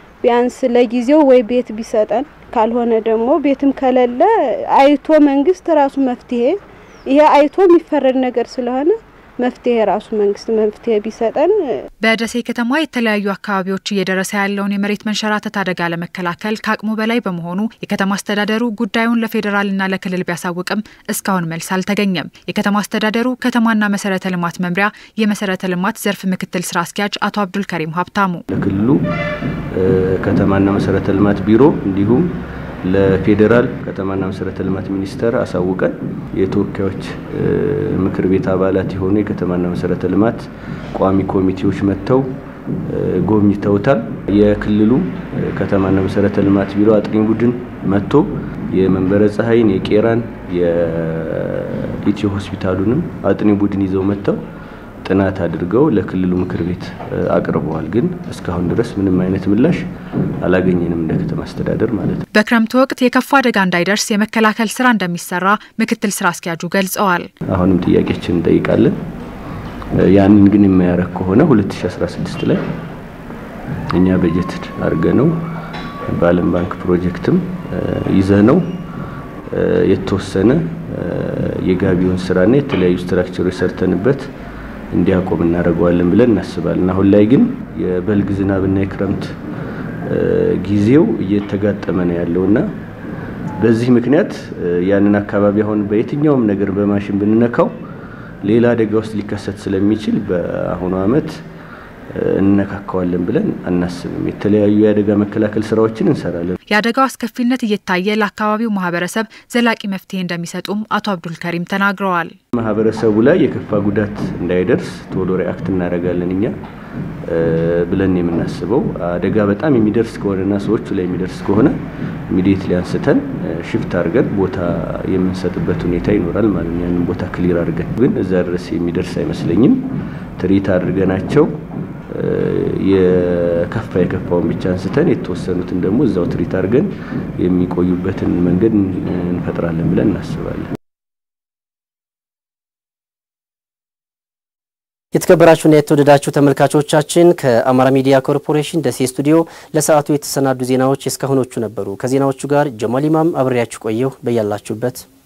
ቢያንስ ለጊዜው ወይ ቤት ቢሰጠን፣ ካልሆነ ደግሞ ቤትም ከሌለ አይቶ መንግስት ራሱ መፍትሄ ይሄ አይቶ የሚፈረድ ነገር ስለሆነ መፍትሄ ራሱ መንግስት መፍትሄ ቢሰጠን። በደሴ ከተማ የተለያዩ አካባቢዎች እየደረሰ ያለውን የመሬት መንሸራተት አደጋ ለመከላከል ከአቅሙ በላይ በመሆኑ የከተማ አስተዳደሩ ጉዳዩን ለፌዴራልና ለክልል ቢያሳውቅም እስካሁን መልስ አልተገኘም። የከተማ አስተዳደሩ ከተማና መሰረተ ልማት መምሪያ የመሰረተ ልማት ዘርፍ ምክትል ስራ አስኪያጅ አቶ አብዱል ከሪም ሀብታሙ ለክልሉ ከተማና መሰረተ ልማት ቢሮ እንዲሁም ለፌዴራል ከተማና መሰረተ ልማት ሚኒስቴር አሳውቀን የተወካዮች ምክር ቤት አባላት የሆኑ የከተማና መሰረተ ልማት ቋሚ ኮሚቴዎች መጥተው ጎብኝተውታል። የክልሉ ከተማና መሰረተ ልማት ቢሮ አጥኚ ቡድን መጥቶ የመንበረ ፀሐይን፣ የቄራን፣ የኢትዮ ሆስፒታሉንም አጥኚ ቡድን ይዘው መጥተው ጥናት አድርገው ለክልሉ ምክር ቤት አቅርበዋል። ግን እስካሁን ድረስ ምንም አይነት ምላሽ አላገኘንም እንደ ከተማ አስተዳደር ማለት ነው። በክረምቱ ወቅት የከፋ አደጋ እንዳይደርስ የመከላከል ስራ እንደሚሰራ ምክትል ስራ አስኪያጁ ገልጸዋል። አሁንም ጥያቄችን እንጠይቃለን። ያንን ግን የማያረግ ከሆነ 2016 ላይ እኛ በጀት አድርገ ነው በዓለም ባንክ ፕሮጀክትም ይዘ ነው የተወሰነ የጋቢውን ስራና የተለያዩ ስትራክቸሮች ሰርተንበት እንዲያቆም እናደርገዋለን ብለን እናስባለን። አሁን ላይ ግን የበልግ ዝናብና የክረምት ጊዜው እየተጋጠመ ነው ያለውና በዚህ ምክንያት ያንን አካባቢ አሁን በየትኛውም ነገር በማሽን ብንነካው ሌላ አደጋ ውስጥ ሊከሰት ስለሚችል በአሁኑ ዓመት እንነካከዋለን ብለን አናስብም። የተለያዩ የአደጋ መከላከል ስራዎችን እንሰራለን። የአደጋው አስከፊነት እየታየ ለአካባቢው ማህበረሰብ ዘላቂ መፍትሄ እንደሚሰጡም አቶ አብዱል ከሪም ተናግረዋል። ማህበረሰቡ ላይ የከፋ ጉዳት እንዳይደርስ ቶሎ ሪአክት እናደርጋለን እኛ ብለን የምናስበው አደጋ በጣም የሚደርስ ከሆነና ሰዎቹ ላይ የሚደርስ ከሆነ ኢሚዲየትሊ አንስተን ሽፍት አድርገን ቦታ የምንሰጥበት ሁኔታ ይኖራል ማለት ነው። ያንን ቦታ ክሊር አድርገን ግን እዛ ድረስ የሚደርስ አይመስለኝም። ትሪት አድርገናቸው የከፋ የከፋውን ብቻ አንስተን የተወሰኑትን ደግሞ እዛው ትሪት አድርገን የሚቆዩበትን መንገድ እንፈጥራለን ብለን እናስባለን። የተከበራችሁና የተወደዳችሁ ተመልካቾቻችን ከአማራ ሚዲያ ኮርፖሬሽን ደሴ ስቱዲዮ ለሰዓቱ የተሰናዱ ዜናዎች እስካሁኖቹ ነበሩ። ከዜናዎቹ ጋር ጀማል ኢማም አብሬያችሁ ቆየሁ። በያላችሁበት